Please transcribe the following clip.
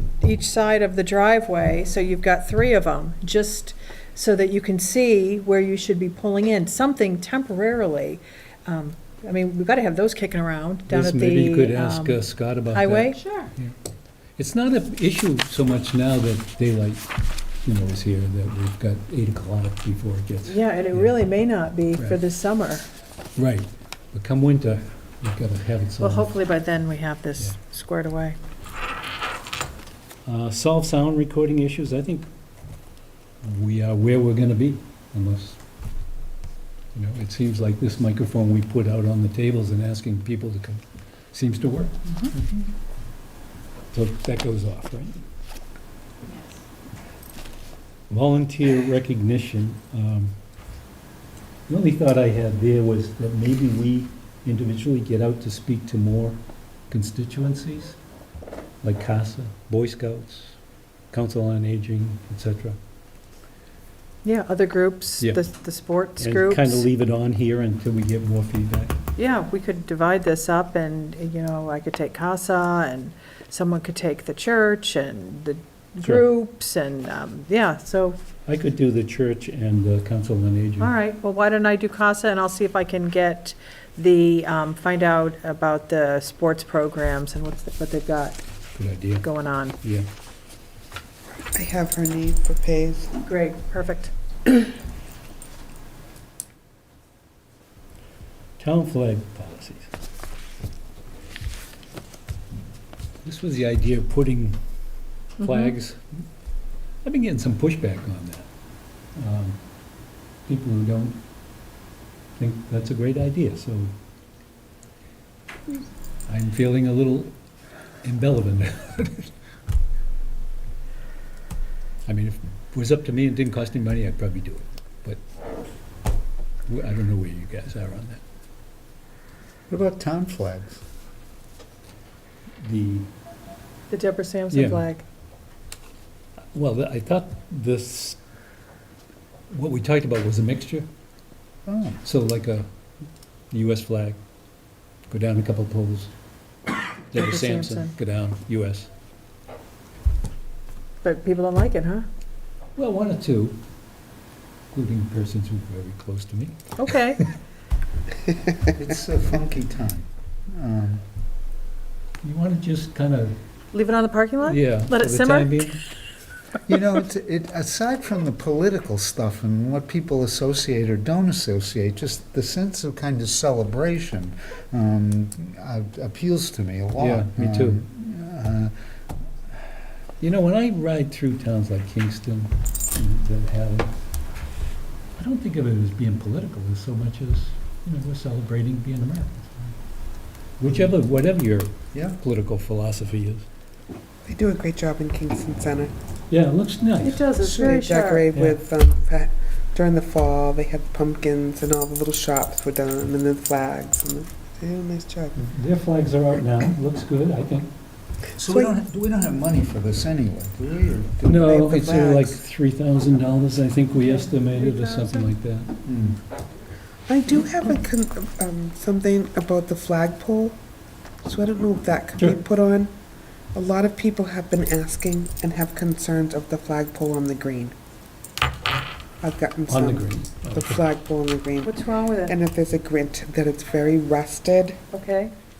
each side of the driveway, so you've got three of them, just so that you can see where you should be pulling in, something temporarily. Um, I mean, we've got to have those kicking around down Liz, at the. maybe you could ask um, uh, Scott about that. Highway? Sure. It's not an issue so much now that daylight, you know, is here, that we've got eight o'clock before it gets, Yeah, and it really may not be for Right. this summer. right. But come winter, we've got to have it Well, solved. hopefully by then we have this squared away. Uh, Solve sound recording issues, I think we are where we're going to be unless, you know, it seems like this microphone we put out on the tables and asking people to come seems to work. So that goes off, right? Volunteer recognition. um, The only thought I had there was that maybe we individually get out to speak to more constituencies, like CASA, Boy Scouts, Council on Aging, et cetera. Yeah, other groups, the, Yeah. the sports And kind of groups. leave it on here until we get more feedback. Yeah, we could divide this up and, you know, I could take CASA and someone could take the church and the Sure. Mm-hmm. groups and, um, yeah, so, I could do the church and the Council on Aging. all right, well, why don't I do CASA and I'll see if I can get the, um, find out about the sports programs and what's, the- what they've got Good idea, going on. yeah. I have her name for Pays. Great, perfect. Town flag policies. This was the idea of putting Mhm. flags. I've been getting some pushback on that. Um, People who don't think that's a great idea, so I'm feeling a little irrelevant. I mean, if it was up to me and didn't cost any money, I'd probably do it, but I don't know where you guys are on that. What about town flags? The, The Deborah Sampson Yeah. flag. well, I thought this, what we talked about was a mixture. Oh, So like a US flag, go down a couple poles. Deborah Deborah Sampson, Sampson. go down, US. But people don't like it, huh? Well, one or two, including persons who are very close to me. Okay. it's a funky time. Um, You want to just kind of, Leave it on the parking lot? yeah. Let it for the simmer? time being. You know, it's- it, aside from the political stuff and what people associate or don't associate, just the sense of kind of celebration um, uh, appeals to me a lot. Yeah, me too. Um, You know, when I ride through towns like Kingston and that have, it, I don't think of it as being political as so much as, you know, we're celebrating being Americans. Whichever, whatever your uh, Yeah, political philosophy is. They do a great job in Kingston Center. Yeah, it looks It nice. does, it's very They sharp. decorate Yeah. with, um, pa- during the fall, they had pumpkins and all the little shops were done and the flags and they do a nice job. Their flags are out now, looks good, I think. so we don't, we don't have money for this anyway, do we? or do we? No, the it's uh, like flags. three thousand dollars, I think we estimated, or something like that. Hmm. I do have a, con- um, something about the flagpole, so I don't know if that could Sure. be put on. A lot of people have been asking and have concerns of the flagpole on the green. I've gotten some. On the green. The flagpole on the green. What's wrong with it? And if there's a grint, that it's very rusted Okay.